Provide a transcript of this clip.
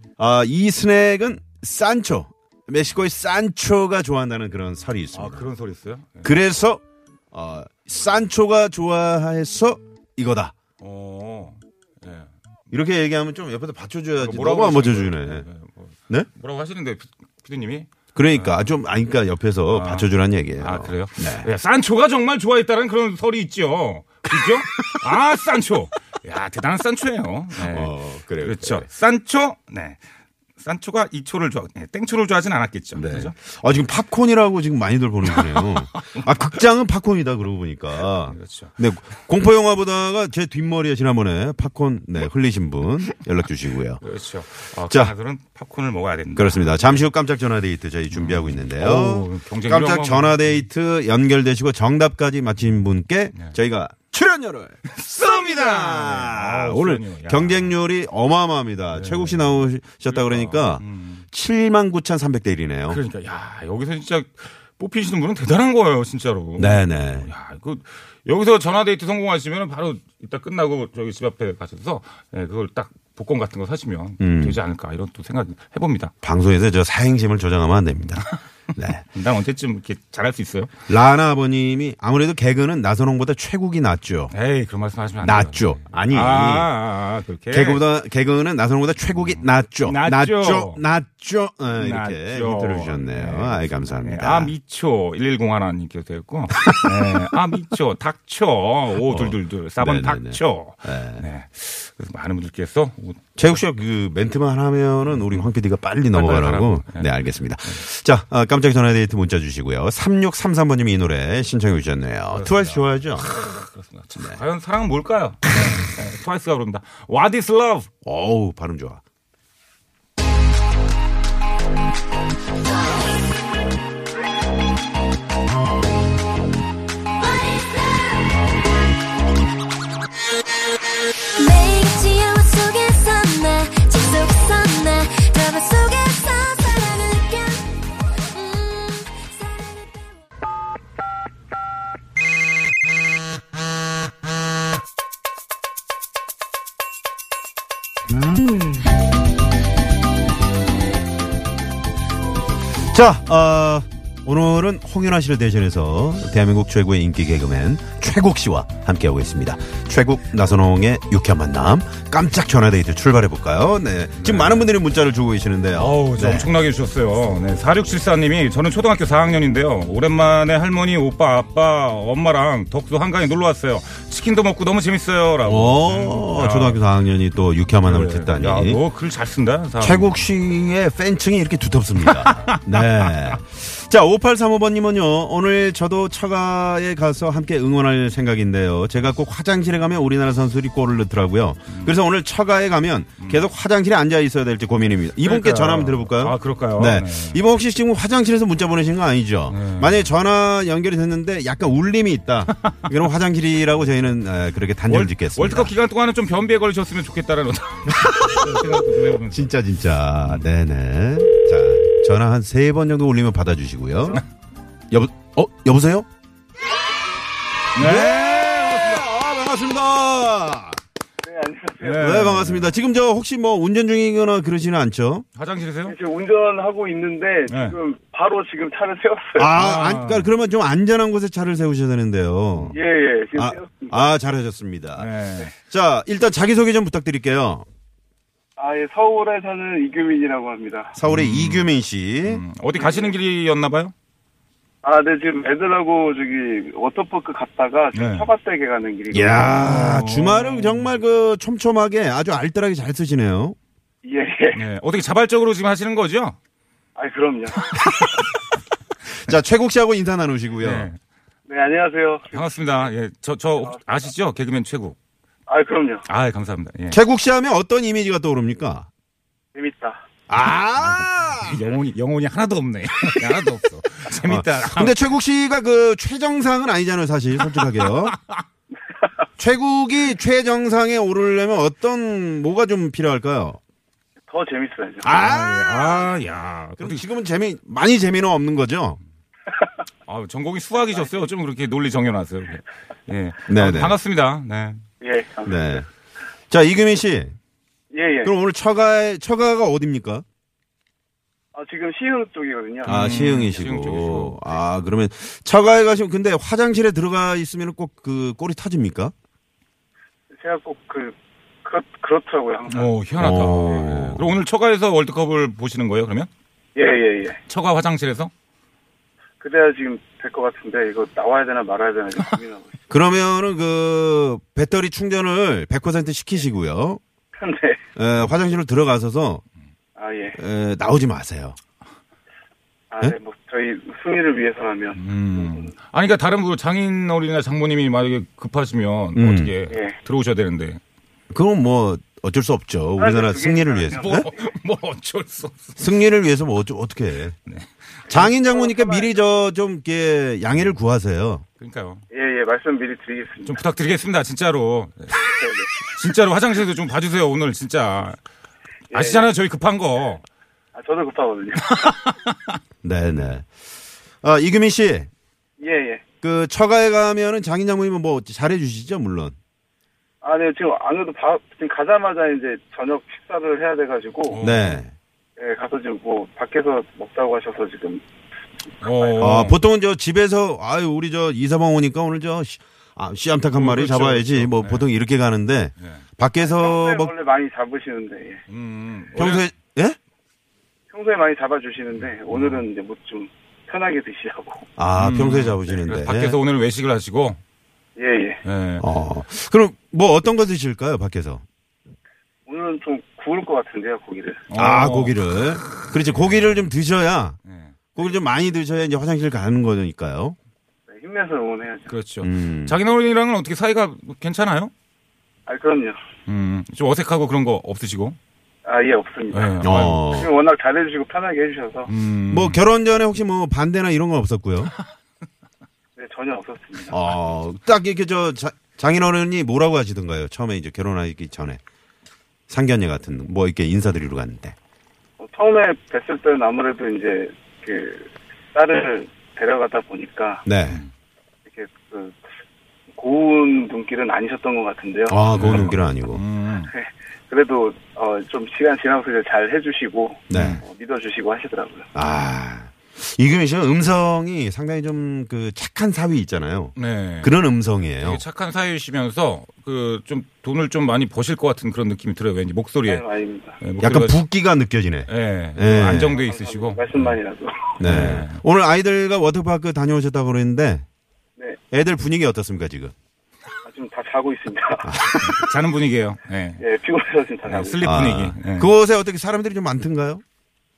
아, 이 스낵은 산초. 멕시코의 산초가 좋아한다는 그런 설이 있습니다. 아, 그런 소리 있어요? 네. 그래서 어, 산초가 좋아해서 이거다. 어, 예. 이렇게 얘기하면 좀 옆에서 받쳐줘야지. 뭐라고 뭐라고 안 하시는 받쳐주네. 예, 뭐- 네? 뭐라고 하시는데, 피- 피디님이? 그러니까 좀 아니까 옆에서 받쳐주라는 얘기예요. 아, 그래요? 네. 예, 산초가 정말 좋아했다는 그런 설이 있죠. 그죠? 아, 산초. 야, 대단한 산초예요. 네. 어, 그래요. 그렇죠. 그래요. 산초, 네. 산초가 이초를 좋아, 네, 땡초를 좋아하진 않았겠죠. 네. 그죠? 아 지금 팝콘이라고 지금 많이들 보는 거네요. 아 극장은 팝콘이다 그러고 보니까. 그렇죠. 네 공포 영화 보다가 제 뒷머리에 지난번에 팝콘 네 흘리신 분 연락 주시고요. 그렇죠. 어, 자. 강아들은 팝콘을 먹어야 된다. 그렇습니다. 잠시 후 깜짝 전화 데이트 저희 준비하고 있는데요. 오, 어, 경쟁이 깜짝 어마어마하네. 전화 데이트 연결되시고 정답까지 맞힌 분께 저희가 출연료를 쏩니다. 네. 아, 오늘 출연료. 야. 네. 경쟁률이 어마어마합니다. 최국 씨 나오셨다 그러니까 79,300대 1이네요. 음. 그러니까, 야, 여기서 진짜 뽑히시는 분은 대단한 거예요, 어, 진짜로. 네네. 야, 그, 여기서 전화데이트 성공하시면 바로 이따 끝나고 저기 집 앞에 가셔서 예, 그걸 딱 복권 같은 거 사시면 되지 않을까 이런 또 생각 해봅니다. 방송에서 저 사행심을 조장하면 안 됩니다. 네. 난 언제쯤 이렇게 잘할 수 있어요? 라나 아버님이 아무래도 개그는 나선홍보다 최국이 낫죠. 에이, 그런 말씀 하시면 안 돼요. 낫죠. 네. 아니. 예. 아, 아, 아, 그렇게. 개그보다 개그는 나선홍보다 최고기 낫죠. 낫죠. 낫죠. 낫죠. 어, 이렇게 낫죠. 힌트를 주셨네요. 네. 아이 네, 감사합니다. 아 미초 110 하나님께서 되었고 네, 아 미초 닥쳐 오 둘둘둘 4번 어. 네네네. 닥쳐 네. 네. 그래서 많은 분들께서 뭐, 오, 최국 씨가 그 멘트만 하면은 우리 황 PD가 빨리 넘어가라고. 가라고. 네, 알겠습니다. 자, 아, 깜짝 전화 데이트 문자 주시고요. 3633번님이 이 노래 신청해 주셨네요. 트와이스 좋아하죠? 그렇습니다. 네. 참, 과연 사랑은 뭘까요? 네, 네, 트와이스가 부릅니다. What is love? 어우, 발음 좋아. 매일 지영 속에서 나 지속에서 나 드라마 속에서 사랑을 느껴 음, 사랑을 때문에 자, 어, 오늘은 홍윤아 씨를 대신해서 대한민국 최고의 인기 개그맨 최국 씨와 함께하고 있습니다. 최국 나선홍의 유쾌한 만남 깜짝 전화데이트 출발해볼까요? 네. 지금 많은 분들이 문자를 주고 계시는데요. 어우, 저 네. 엄청나게 주셨어요. 네, 4674님이 저는 초등학교 4학년인데요. 오랜만에 할머니, 오빠, 아빠, 엄마랑 덕수 한강에 놀러 왔어요. 치킨도 먹고 너무 재밌어요. 라고. 오, 초등학교 4학년이 또 유쾌한 만남을 듣다니. 너글 잘 쓴다. 사람. 최국 씨의 팬층이 이렇게 두텁습니다. 네. 자, 5835번님은요, 오늘 저도 처가에 가서 함께 응원할 생각인데요. 제가 꼭 화장실에 가면 우리나라 선수들이 골을 넣더라고요. 그래서 오늘 처가에 가면 계속 화장실에 앉아 있어야 될지 고민입니다. 이분께 그러니까요. 전화 한번 드려볼까요? 아, 그럴까요? 네. 네. 이분 혹시 지금 화장실에서 문자 보내신 거 아니죠? 만약에 전화 연결이 됐는데 약간 울림이 있다. 그럼 화장실이라고 저희는 에, 그렇게 단정을 짓겠습니다. 월드컵 기간 동안은 좀 변비에 걸리셨으면 좋겠다라는 생각도 좀 해보면서. 진짜 진짜 네네 자 전화 한 세 번 정도 울리면 받아주시고요 여보 어 여보세요 네. 아 반갑습니다 네, 안녕하세요. 네. 네 반갑습니다 지금 저 혹시 뭐 운전 중이거나 그러지는 않죠 화장실이세요? 네, 지금 운전하고 있는데 네. 지금 바로 지금 차를 세웠어요. 아 안- 그러니까 그러면 좀 안전한 곳에 차를 세우셔야 되는데요 예, 예. 지금 아, 세웠습니다. 아 잘하셨습니다 네. 자 일단 자기 소개 좀 부탁드릴게요 아, 예. 서울에 사는 이규민이라고 합니다. 서울의 이규민 씨 음, 어디 가시는 길이었나봐요? 아, 네. 지금 애들하고 저기 워터파크 갔다가 지금 네. 처갓댁에 가는 길이에요. 이야 아, 주말은 정말 그 촘촘하게 아주 알뜰하게 잘 쓰시네요 예, 예. 네. 어떻게 자발적으로 지금 하시는 거죠? 아, 그럼요. 자 최국 씨하고 인사 나누시고요 네. 네, 안녕하세요. 반갑습니다. 예. 저, 저, 혹- 아시죠? 개그맨 최국. 아, 그럼요. 아 감사합니다. 예. 최국 씨 하면 어떤 이미지가 떠오릅니까? 재밌다. 아! 영혼이, 영혼이 하나도 없네. 하나도 없어. 재밌다. 아. 근데 최국 씨가 그 최정상은 아니잖아요, 사실. 솔직하게요. 최국이 최정상에 오르려면 어떤 뭐가 좀 필요할까요? 더 재밌어야죠. 아! 아, 예. 아, 야. 그럼 어떻게- 지금은 재미 많이 재미는 없는 거죠? 아, 전공이 수학이셨어요. 좀 그렇게 논리 정해놨어요. 예. 네, 아, 네. 반갑습니다. 네. 예, 감사합니다. 네. 자, 이금희 씨. 예, 예. 그럼 오늘 처가에 처가가 어딥니까? 아, 지금 시흥 쪽이거든요. 아, 시흥 쪽이시고. 시흥이시고. 아, 그러면 처가에 가시면 근데 화장실에 들어가 있으면 꼭 그 꼬리 타집니까? 제가 꼭 그, 그렇, 그렇더라고요, 항상. 오, 희한하다. 오. 예. 그럼 오늘 처가에서 월드컵을 보시는 거예요, 그러면? 예, 예, 예. 처가 화장실에서? 그래야 지금 될 것 같은데, 이거 나와야 되나 말아야 되나 지금 고민하고 있어요. 그러면은 그 배터리 충전을 100% 시키시고요. 근데, 에, 화장실로 들어가서서 아, 예. 에, 나오지 마세요. 아, 네, 뭐 저희 승리를 위해서라면 음. 아니, 그러니까 다른 분, 장인 어른이나 장모님이 만약에 급하시면 음. 어떻게 예. 들어오셔야 되는데. 그건 뭐 어쩔 수 없죠. 우리나라 그게 승리를 그냥 위해서. 뭐, 네? 뭐 어쩔 수 없어. 승리를 위해서 뭐 어쩌, 어떻게 해. 네. 장인 장모니까 뭐 미리 저 좀 이렇게 양해를 구하세요. 그러니까요. 예예 말씀 미리 드리겠습니다. 좀 부탁드리겠습니다, 진짜로. 네, 네. 진짜로 화장실에서 좀 봐주세요, 오늘 진짜. 예. 아시잖아요, 저희 급한 거. 아, 저도 급하거든요. 네네. 아, 이금희 씨. 예예. 그 처가에 가면은 장인 장모님은 뭐 잘해 주시죠, 물론. 아, 네 지금 안 그래도 밥 지금 가자마자 이제 저녁 식사를 해야 어. 돼가지고 네. 예 가서 지금 뭐 밖에서 먹자고 하셔서 지금 예. 어. 아, 보통은 저 집에서 아유, 우리 저 이사방 오니까 오늘 저 씨, 아, 씨암탉 한 어, 마리 그렇죠, 잡아야지. 그렇죠. 뭐 네. 보통 이렇게 가는데 네. 밖에서 평소에 먹 원래 많이 잡으시는데 예. 음, 음. 평소에 예? 평소에 많이 잡아주시는데 오늘은 이제 뭐 좀 편하게 드시라고. 아, 평소에 음. 네, 그래서 잡으시는데. 밖에서 오늘 외식을 하시고. 예예. 예. 어. 그럼 뭐 어떤 거 드실까요, 밖에서? 오늘은 좀 구울 것 같은데요 고기를. 아, 어. 고기를. 그렇지. 고기를 좀 드셔야 예. 고기를 좀 많이 드셔야 이제 화장실 가는 거니까요. 네, 힘내서 응원해야죠. 그렇죠. 음. 자기 어른이랑은 어떻게 사이가 괜찮아요? 아 그럼요. 음, 좀 어색하고 그런 거 없으시고. 아 예 없습니다. 예. 어. 지금 워낙 잘해주시고 편하게 해주셔서 음. 뭐 결혼 전에 혹시 뭐 반대나 이런 건 없었고요. 네, 전혀 없었습니다. 어. 딱 이렇게 저 자- 장인어른이 뭐라고 하시던가요? 처음에 이제 결혼하기 전에 상견례 같은 뭐 이렇게 인사드리러 갔는데. 어, 처음에 뵀을 때는 아무래도 이제 그 딸을 데려가다 보니까 네. 이렇게 그 고운 눈길은 아니셨던 것 같은데요. 아, 고운 눈길은 아니고. 음. 그래도 어, 좀 시간 지나서 이제 잘 해주시고 네. 어, 믿어주시고 하시더라고요. 아. 이금희 씨는 음성이 상당히 좀 그 착한 사위 있잖아요. 네. 그런 음성이에요. 되게 착한 사이시면서 그 좀 돈을 좀 많이 버실 것 같은 그런 느낌이 들어요. 왠지 목소리에. 아유, 아닙니다. 네, 목소리가 약간 붓기가 느껴지네. 예, 예. 안정돼 있으시고. 말씀만이라도. 네. 오늘 아이들과 워터파크 다녀오셨다고 그러는데 네. 애들 분위기 어떻습니까 지금? 아, 지금 다 자고 있습니다. 자는 분위기예요. 예. 예, 피곤해서 지금 다 네, 자고 슬립 아, 분위기. 예. 그곳에 어떻게 사람들이 좀 많던가요?